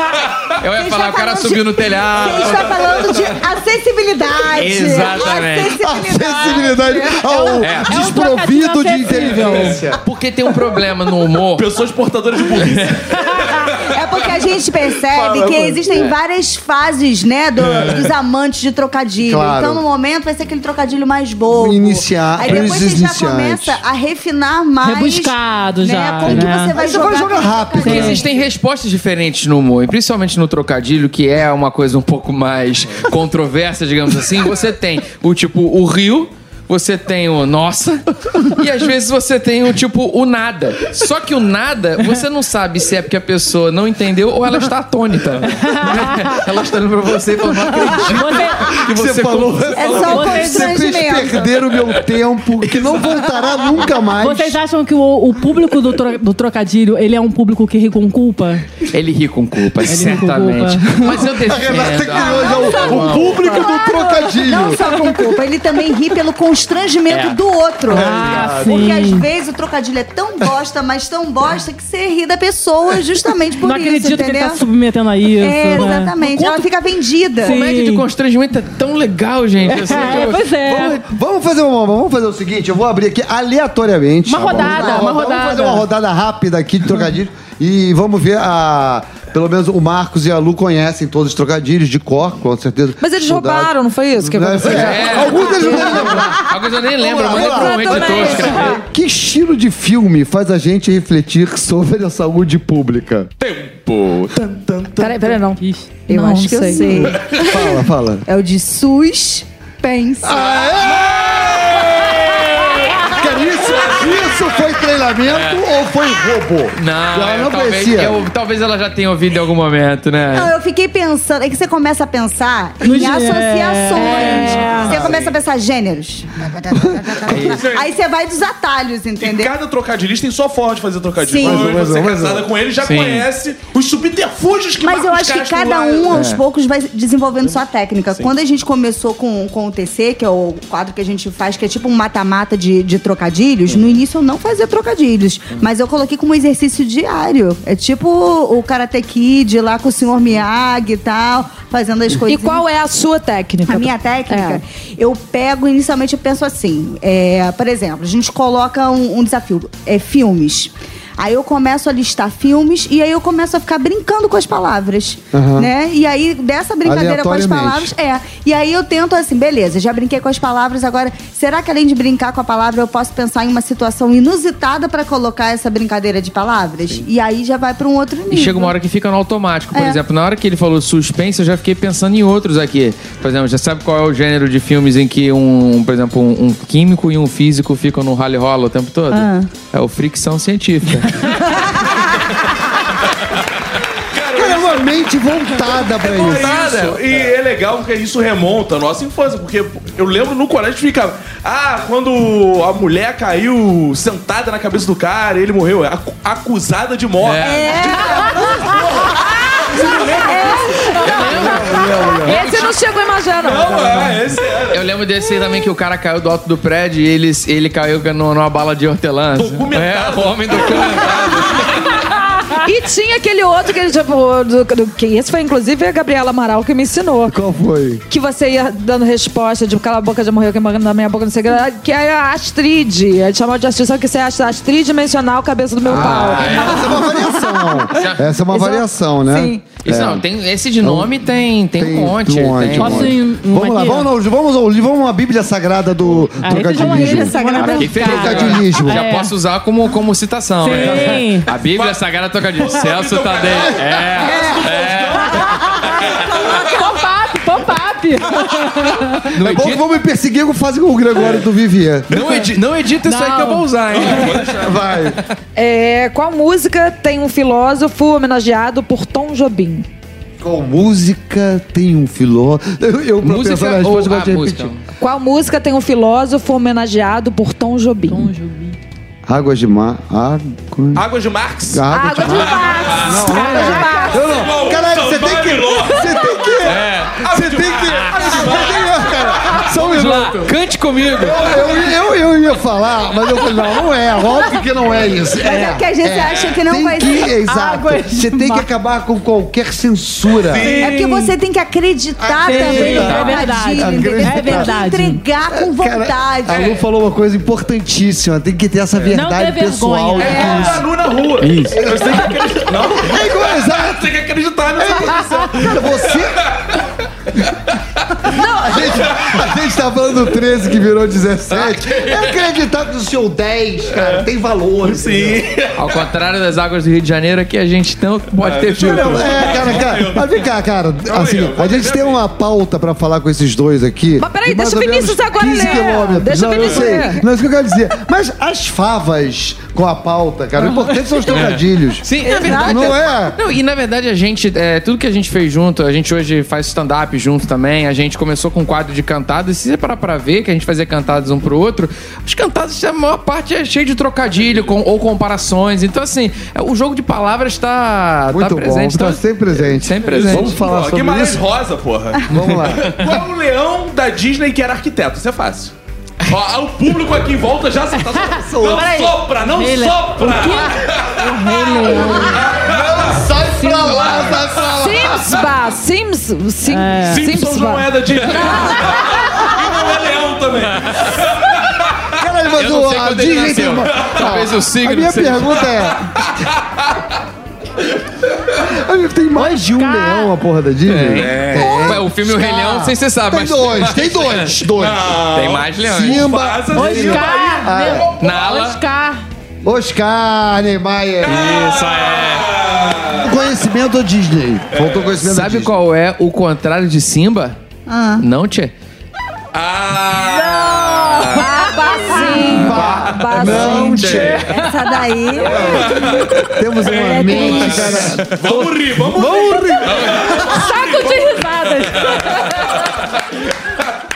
Eu ia Ele falar, tá o cara falando subiu de- no A gente telhado. tá falando de acessibilidade. Exatamente. Acessibilidade. Acessibilidade ao É. desprovido de acessível. inteligência. Porque tem um problema no humor. Pessoas portadoras de burrice. É porque a gente gente percebe Fala, que mano. É. existem várias fases, né, do- dos amantes de trocadilho. Claro. Então, no momento, vai ser aquele trocadilho mais bobo. Iniciar- Aí depois pros você já iniciantes. começa a refinar mais. Rebuscado né, já, Como que né? você vai Aí você jogar. vai jogar com o rápido, trocadilho. Porque existem respostas diferentes no humor, e principalmente no trocadilho, que é uma coisa um pouco mais controversa, digamos assim. Você tem o tipo o rio. Você tem o nossa, e às vezes você tem o tipo o nada. Só que o nada, você não sabe se é porque a pessoa não entendeu ou ela está atônita. ela está olhando pra você e falando, não acredito Ah, Você- que você, falou. É só o Você fez constrangimento. perder o meu tempo, que não voltará nunca mais. Vocês acham que o, o público do, tro- do trocadilho, ele é um público que ri com culpa? Ele ri com culpa, ri com certamente. culpa. Mas eu A Renata defendo. Ah, criou já o, o público do Não trocadilho. só com culpa, ele também ri pelo constrangimento É. do outro. Ah, Porque sim. às vezes o trocadilho é tão bosta, mas tão bosta que você ri da pessoa justamente por não isso, acredito que ele entendeu? tá se submetendo a isso. né? é, exatamente. Ela fica vendida. Sim. Comédia de constrangimento é tão legal, gente. assim, É, tipo, pois é. Vamos, vamos fazer uma, vamos fazer o seguinte, eu vou abrir aqui aleatoriamente. Tá Uma rodada, uma Vamos rodada. fazer uma rodada rápida aqui de trocadilho e vamos ver a pelo menos o Marcos e a Lu conhecem todos os trocadilhos de cor, com certeza. Mas eles Estudaram. roubaram, não foi isso que Não, aconteceu? é, Alguns eles não lembram. Agora eu nem lembro, Vamos mandei lá, pro um vamos lá. editor escrever. Que estilo de filme faz a gente refletir sobre a saúde pública? Tempo. Tan, tan, tan. Peraí, peraí, não. Ixi. Eu Não, acho que eu sei. Fala, fala. É o de SUS pensa. Cara, Isso, isso foi treinamento ou foi roubo? É. Não, ela eu- não talvez, conhecia. Ah, eu- talvez ela já tenha ouvido em algum momento, Não, né? eu fiquei pensando. É que você começa a pensar No em gê- associações. é. Você começa a pensar gêneros. Aí você vai dos atalhos, E entendeu? cada trocadilhista tem sua forma de fazer trocadilho. Sim. Mas Mais você um, mais um, é mais um. casada com ele já Sim. conhece os subterfúgios que Mas eu Marcos acho que Castro cada lá- um, aos poucos, vai desenvolvendo sua técnica. Quando a gente começou com, com o TC, que é o quadro que a gente faz, que é tipo um mata-mata de, de trocadilhos, no início eu não fazia trocadilhos. Mas eu coloquei como exercício diário. É tipo o Karate Kid lá com o Sr. Miyagi e tal, fazendo as E coisas. qual é a sua técnica? A minha técnica, É. eu pego inicialmente, eu penso assim, é, por exemplo, a gente coloca um, um desafio, é filmes. Aí eu começo a listar filmes e aí eu começo a ficar brincando com as palavras, né? E aí dessa brincadeira com as Aleatoriamente. palavras, é. E aí eu tento assim, beleza, já brinquei com as palavras, agora será que além de brincar com a palavra eu posso pensar em uma situação inusitada pra colocar essa brincadeira de palavras? E aí já vai pra um outro nível. E chega uma hora que fica no automático. Por É. exemplo, na hora que ele falou suspense, eu já fiquei pensando em outros aqui. Por exemplo, já sabe qual é o gênero de filmes em que um, por exemplo, um, um químico e um físico ficam no rally rola o tempo todo? Ah. É o fricção científica. Cara, é uma mente voltada um pra É isso. isso. E é legal porque isso remonta à nossa infância, porque eu lembro no colégio ficava, ah, quando a mulher caiu sentada na cabeça do cara, ele morreu, É acu- acusada de morte. É. Esse não chegou a imaginar, não. Não, é, esse era. Eu lembro desse aí também que o cara caiu do alto do prédio e ele, ele caiu no- numa bala de hortelã. Documentado. É, o homem do cano. E tinha aquele outro que ele já falou, do- do- que esse foi inclusive a Gabriela Amaral que me ensinou. Qual foi? Que você ia dando resposta de cala a boca, já morreu, quem morreu na minha boca, não sei o que. lá", Que era a Astrid. A gente chamava de Astrid, sabe o que você acha? Astrid dimensional, cabeça do meu pau. Essa é uma variação. Essa é uma Isso é- variação, né? Sim. Isso não, tem, esse de nome tem, tem, Tem um monte. um monte, tem- um monte. Posso ir um Vamos lá, aqui? vamos, ao- vamos, ao- vamos à Bíblia Sagrada do Ah, esse já é uma trocadilho. orelha sagrada. É. Fiquei feliz agora. Trocadilismo. Já posso usar como, como citação, né? Sim. A Bíblia Sagrada Trocadilho. Celso um Tadei. É. Pop-up, pop-up. Não É bom que edita, vão me perseguir como fazem com o Gregório do Vivier. não edi- não edita isso aí que eu vou usar, hein? Vai. É, qual música tem um filósofo homenageado por Tom Jobim? Qual música tem um filó? Eu, eu pra pensar na Música ou resposta, eu a gosto de repetir. música? Qual música tem um filósofo homenageado por Tom Jobim? Águas de mar. Água. Águas de Marx. Ah, Água de mar. Eu não. Caralho, você tem que. Você tem que. Você tem que. Você tem que. Cara, só um Ah, Vamos lá, minuto. cante comigo. Eu, eu, eu ia falar, mas eu falei, não, não é. Óbvio que não é isso. Mas é porque às vezes você acha que não tem vai que, ser Exato. águas de Você tem que mar. acabar com qualquer censura. É porque você tem que acreditar Acreditar. também no É verdade. trocadilho, entendeu? Você É Tem verdade. que entregar com vontade. Cara, a Lu falou uma coisa importantíssima. Tem que ter essa Não verdade ter pessoal. vergonha. É, é. nu na rua. Você tem que acreditar. Não? É igual, exato. tem que acreditar nessa posição. Cara, você. Não, a gente, a gente tá falando do 13 que virou 17. É acreditar que o seu 10, cara, tem valor. entendeu? Sim. Ao contrário das águas do Rio de Janeiro, aqui a gente não Ah, pode ter Não, filtro. é, cara, cara. Mas vem cá, cara. Assim, a gente tem uma pauta pra falar com esses dois aqui. Mas peraí, de mais deixa o ou menos Vinícius agora 15 ler. quilômetros. Deixa o não, Vinícius eu sei. ler. Não é isso que eu quero dizer. Mas as favas com a pauta, cara, o importante são os trocadilhos. Sim, É. na verdade. Não é? Não, e na verdade a gente, é, tudo que a gente fez junto, a gente hoje faz stand-up junto também, a gente começou com um quadro de cantadas, e se você parar pra ver que a gente fazia cantadas um pro outro, os cantados, a maior parte é cheio de trocadilho com- ou comparações, então assim, é, o jogo de palavras tá, Muito tá bom, presente. tá então- sempre presente. Sempre presente. Vamos falar Pô, sobre Guimarães isso? Rosa, porra. Vamos lá. Qual é o leão da Disney que era arquiteto? Isso é fácil. Ó, o público aqui em volta já se tá Não Peraí. sopra, não Rei Leão. sopra! Sai pra lá, sai pra lá. Simsba, Sims, Sim, Simpsons não é da Disney. e não é leão também. Caralho, mas Eu não o- sei a quando ele Disney tem nasceu. uma. Talvez o signo A minha seja- pergunta é. Tem mais de um leão a porra da Disney? É. Ué, o filme O Rei Leão, não sei se você sabe, Tem mas dois, tem dois, dois. tem mais leões. Simba, Passa assim, Oscar! Ah, meu- Nala. Oscar! Oscar, Niemeyer. Isso é. Conhecimento da Disney. Faltou conhecimento da Sabe Disney. qual é o contrário de Simba? Ah. Não, tchê. Ah, Não, tchê. Essa daí. Temos uma mente, cara. Vamos rir, vamos rir. Vamos rir. Saco de risadas!